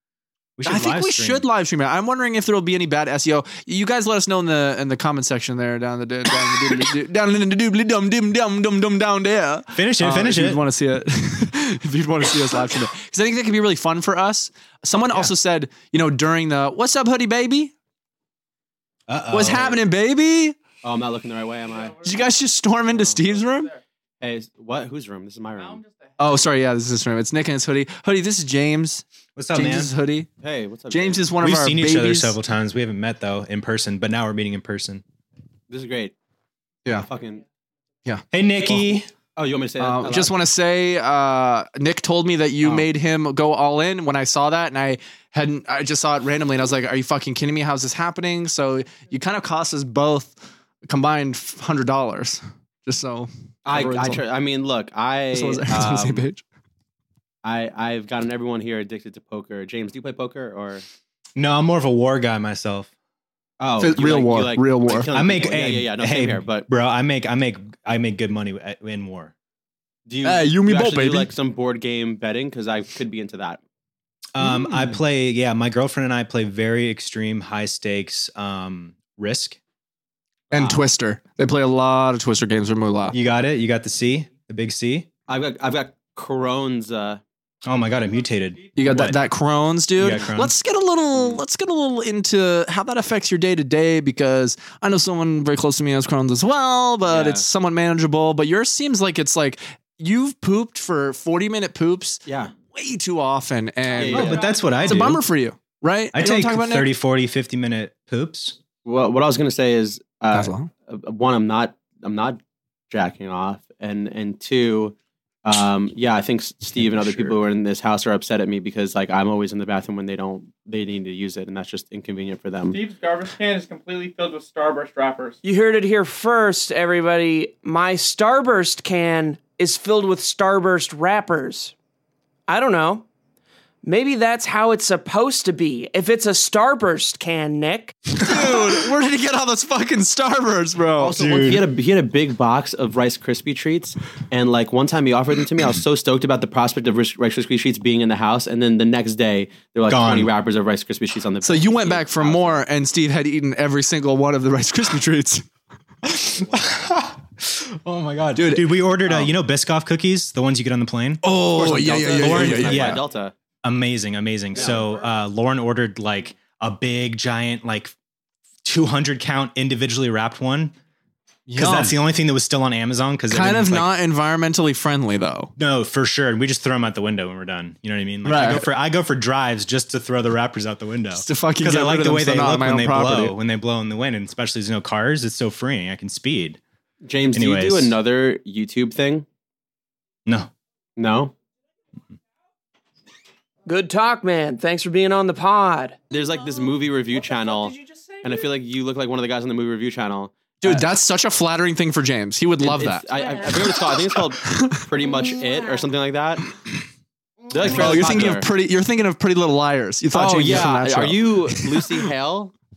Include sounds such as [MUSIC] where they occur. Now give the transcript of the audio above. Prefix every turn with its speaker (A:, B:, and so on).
A: We should
B: I think
A: live
B: we
A: stream.
B: should live stream it. I'm wondering if there will be any bad SEO. You guys let us know in the in the comment section there down the down the doobly- down in the doobly dum dim dum dum dum down there.
A: Finish it.
B: Uh,
A: finish
B: if
A: it.
B: You'd want to see it [LAUGHS] if you'd want to see us live stream it because I think that could be really fun for us. Someone also said, you know, during the "What's up, hoodie baby?
C: Uh-oh.
A: Oh,
B: What's happening, baby?"
C: Oh, I'm not looking the right way, am I?
B: Did you guys just storm into Steve's room?
C: Hey, is- what? Whose room? This is my room.
B: Oh, sorry. Yeah, this is his room. It's Nick and his hoodie. Hoodie, this is James.
A: What's up, man?
B: James's hoodie.
C: Hey, what's up?
B: James
C: Dave?
B: is one
A: We've
B: of our
A: seen
B: babies.
A: each other several times. We haven't met though in person, but now we're meeting in person.
C: This is great.
B: Yeah.
C: Fucking.
A: Hey, Nikki.
C: Oh, you want me to say that?
B: Uh,
C: out
B: just
C: loud?
B: want to say, uh, Nick told me that you
C: Oh.
B: made him go all in when I saw that, and I hadn't. I just saw it randomly, and I was like, "Are you fucking kidding me? How's this happening?" So you kind of cost us both combined hundred dollars. Just so
C: I,
B: everyone's
C: I,
B: on-
C: tr- I mean, look,
B: [LAUGHS]
C: I.
B: just so everyone's on the same
C: um,
B: page.
C: I I've gotten everyone here addicted to poker. James, do you play poker or
A: No, I'm more of a war guy myself.
C: oh
B: F-
C: you
B: real
C: like- you
B: war,
C: like
B: real war.
C: killing
A: I make
C: people. yeah
A: hey,
C: yeah yeah no
A: hey,
C: same here. But
A: bro, I make I make I make good money at- in war.
C: do you
B: Hey, you me
C: do
B: both,
C: actually
B: baby.
C: do like some board game betting? Because I could be into that.
A: Um,
B: Hmm.
A: I play yeah. My girlfriend and I play very extreme, high stakes um, risk.
B: and
C: Wow.
B: Twister. They play a lot of Twister games or Moolah.
A: You got it. You got the C, the big C.
C: I've got I've got Crohn's. Uh,
A: Oh my god, I mutated.
B: You got
A: What?
B: that that Crohn's, dude.
A: You got Crohn's?
B: Let's get a little let's get a little into how that affects your day to day because I know someone very close to me has Crohn's as well, but
C: Yeah.
B: it's somewhat manageable. But yours seems like it's like you've pooped for 40 minute poops
C: yeah,
B: way too often and
C: Yeah,
A: Oh, but that's what I
B: it's a
A: do.
B: bummer for you, right?
A: I
B: You know what I'm
A: take
B: talking about, Nick?
A: 30, 40, 50 minute
B: [LAUGHS]
A: poops.
C: well, what I was gonna say is uh,
B: That's long.
C: uh, one i'm not i'm not jacking off and and two um yeah i think S- steve and other people who are in this house are upset at me because like i'm always in the bathroom when they don't they need to use it and that's just inconvenient for them
D: Steve's garbage can is completely filled with Starburst wrappers.
E: You heard it here first, everybody. My Starburst can is filled with Starburst wrappers. I don't know. Maybe that's how it's supposed to be. If it's a Starburst can, Nick.
B: Dude, where did he get all those fucking Starbursts, bro?
C: also, one- he had a he had a big box of Rice Krispie treats, and like one time he offered them to me. I was so stoked about the prospect of Rice Rice Krispie treats being in the house, and then the next day there were like
A: Gone.
C: twenty wrappers of Rice Krispie treats on the.
B: so you went back for more, and Steve had eaten every single one of the Rice Krispie treats.
F: Oh my god,
B: Dude,
A: Dude, we ordered uh, you know Biscoff cookies, the ones you get on the plane.
B: oh yeah, yeah, yeah, yeah, yeah, yeah.
A: yeah.
C: Delta.
A: Amazing, amazing. So uh, Lauren ordered like a big, giant, like 200 count individually wrapped one because that's the only thing that was still on Amazon. Because
B: Kind of not environmentally friendly though.
A: No, for sure. And we just throw them out the window when we're done. You know what I mean? Like I
B: Right.
A: go for I go for drives just to throw the wrappers out the window.
B: Just to fucking
A: Because
B: get
A: I
B: rid
A: like
B: of
A: the
B: them
A: way
B: so
A: they
B: not
A: look
B: on my
A: when
B: own
A: they
B: property.
A: blow when they blow in the wind, and especially there's no cars, it's so freeing. I can speed.
C: James, do you do
A: Anyways.
C: another YouTube thing?
A: No.
C: No.
E: Good talk, man. Thanks for being on the pod.
C: There's like this movie review channel,
D: just say?
C: and I feel like you look like one of the guys on the movie review channel.
B: Dude, that's such a flattering thing for James. He would love
C: It's-
B: that.
C: I, I, I forget what it's called. I think it's
B: [LAUGHS]
C: called Pretty Much It or something like that. They're like
B: oh,
C: fairly
B: you're thinking
C: popular.
B: of pretty. You're thinking of Pretty Little Liars. You thought
C: Oh
B: James was from that
C: yeah,
B: show.
C: are you Lucy Hale?